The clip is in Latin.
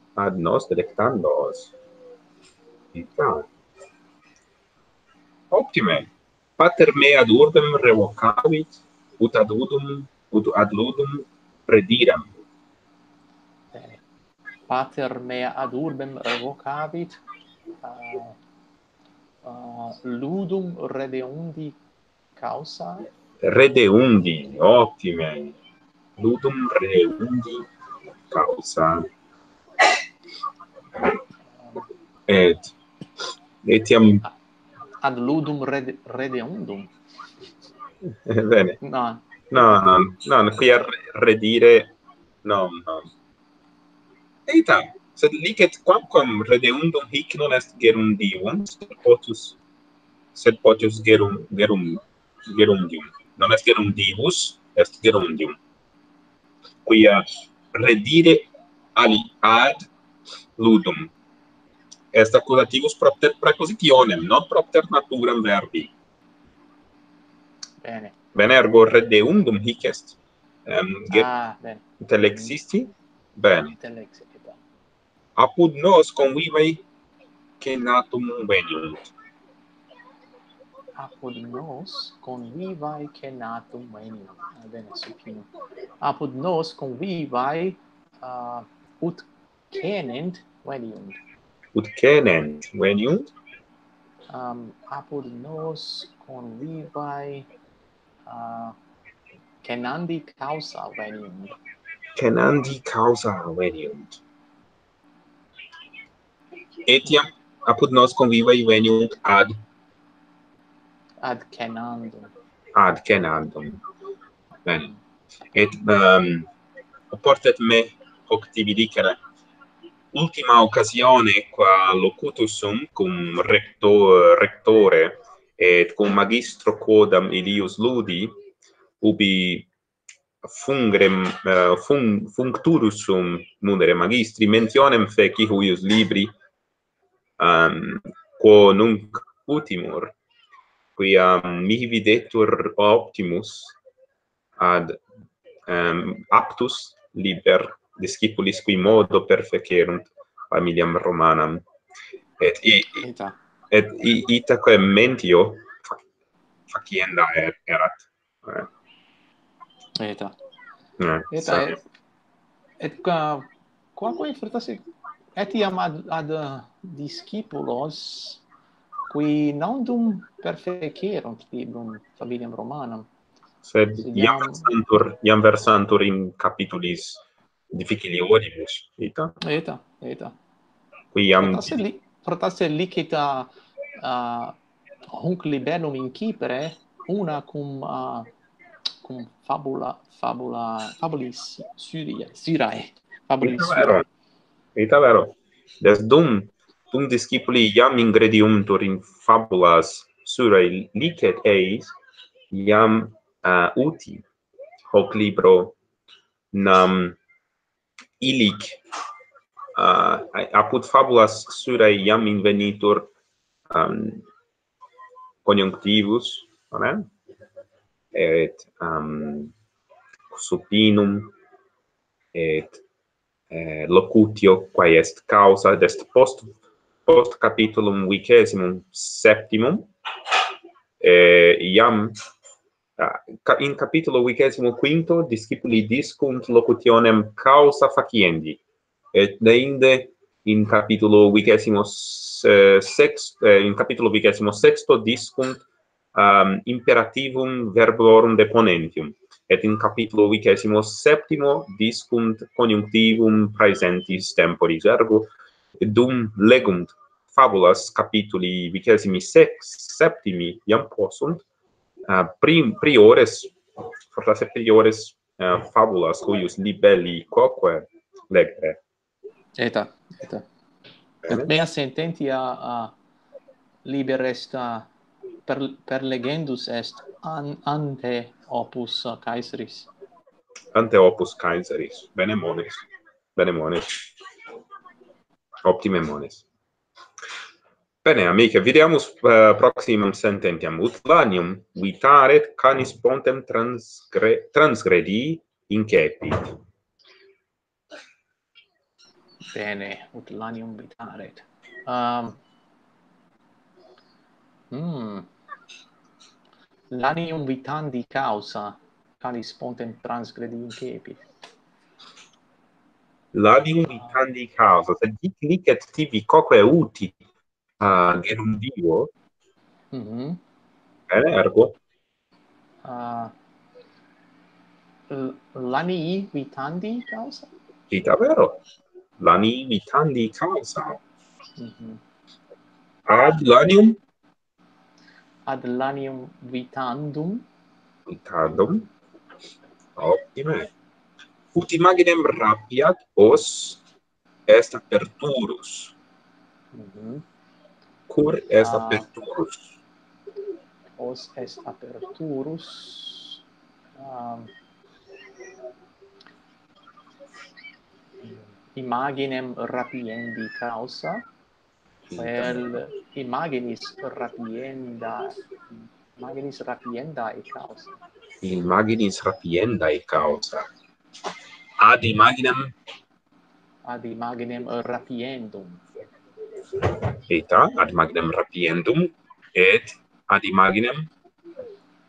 Ad nos delectandos. Ah. Optime. Pater me ad urbem revocavit, ut ad udum, ut ad ludum prediram. Bene. Pater me ad urbem revocavit, uh, uh, ludum redeundi causa? Redeundi, optime. Ludum redeundi causa. Et etiam ad ludum red redeundum? Eh, bene. No. No no no, no qui a redire no no. Eita sed licet quamquam redeundum hic non est gerundium sed potus sed potus gerum gerum gerundium. Non est gerundivus est gerundium. Quia redire ali ad ludum est accusativus propter prepositionem, non propter naturam verbi. Bene. Bene, ergo redeundum hic est. Um, ah, bene. Telexisti? Bene. Telexipita. Apud nos convivei cenatum veniunt. Apud nos convivae cenatum veniunt. Ah, bene, supino. Apud nos convivae uh, ah, ut cenent veniunt. Utkenen, when you? Um, apud nos convivae uh, Kenandi causa veniunt. canandi causa veniunt. Etiam apud nos convivae veniunt ad ad canandum Ad canandum Bene. Et um, portet me hoc tibi dicere ultima occasione qua locutusum cum rector rectore et cum magistro quodam Ilius Ludi ubi fungrem uh, fun, functurusum munere magistri mentionem feci huius libri um, quo nunc utimur quia mihi videtur optimus ad um, aptus liber discipulis qui modo perfecerunt familiam Romanam. Et i, ita. et i, itaque mentio facienda er, erat. Eh. Eta. Eh, Eta, et, et qua, quaque frutase etiam ad, ad discipulos qui nondum perfecerunt librum familiam Romanam. Sed iam versantur, iam versantur in capitulis difficili oribus Eta. Eta, eta. Qui iam... fortasse li, protasse licita uh, hunc libellum in Cipre, una cum, uh, cum fabula, fabula, fabulis Syriae, syrae fabulis Syriae. Vero. Eta vero. Des dum, dum discipuli iam ingrediuntur in fabulas surae licet eis, iam uh, uti hoc libro nam ilic uh, apud fabulas surae iam invenitur um, conjunctivus, ne? et um, supinum, et eh, locutio, quae est causa, dest post, post capitulum vicesimum septimum, eh, iam Ah, in capitolo quinto discipuli discunt locutionem causa faciendi et deinde in capitolo vigesimo eh, in capitolo sexto discunt um, imperativum verborum deponentium et in capitulo vicesimo septimo discunt conjunctivum praesentis temporis. Ergo dum legunt fabulas capituli vicesimi sex septimi iam possunt Eh, prim, priores, fortasse priores eh, fabulas cuius libelli quoque legere. Eta, eta. Et mea sententia a liber est per, per legendus est an, ante opus caesaris. Ante opus caesaris. Bene mones. Bene mones. Optime mones. Bene, amica, videamus uh, eh, proximum sententiam. Ut vanium vitaret canis pontem transgre transgredi incepit. Bene, ut lanium vitaret. Um, mm, lanium vitandi causa canis pontem transgredi incepit. Lanium vitandi causa, sed diclicet tibi coque uti a gerundio. Mhm. Bene, ergo. Uh, lani vitandi causa? Sì, davvero. Lani vitandi causa. Mhm. Ad lanium? Ad lanium vitandum. Vitandum. Ottime. Ut imaginem rapiat os est aperturus. Mhm cur est ah. aperturus. Os est aperturus. Um, imaginem rapiendi causa vel imaginis rapienda imaginis rapienda e causa imaginis rapienda e causa ad imaginem ad imaginem rapiendum eta ad magnem rapiendum et ad imaginem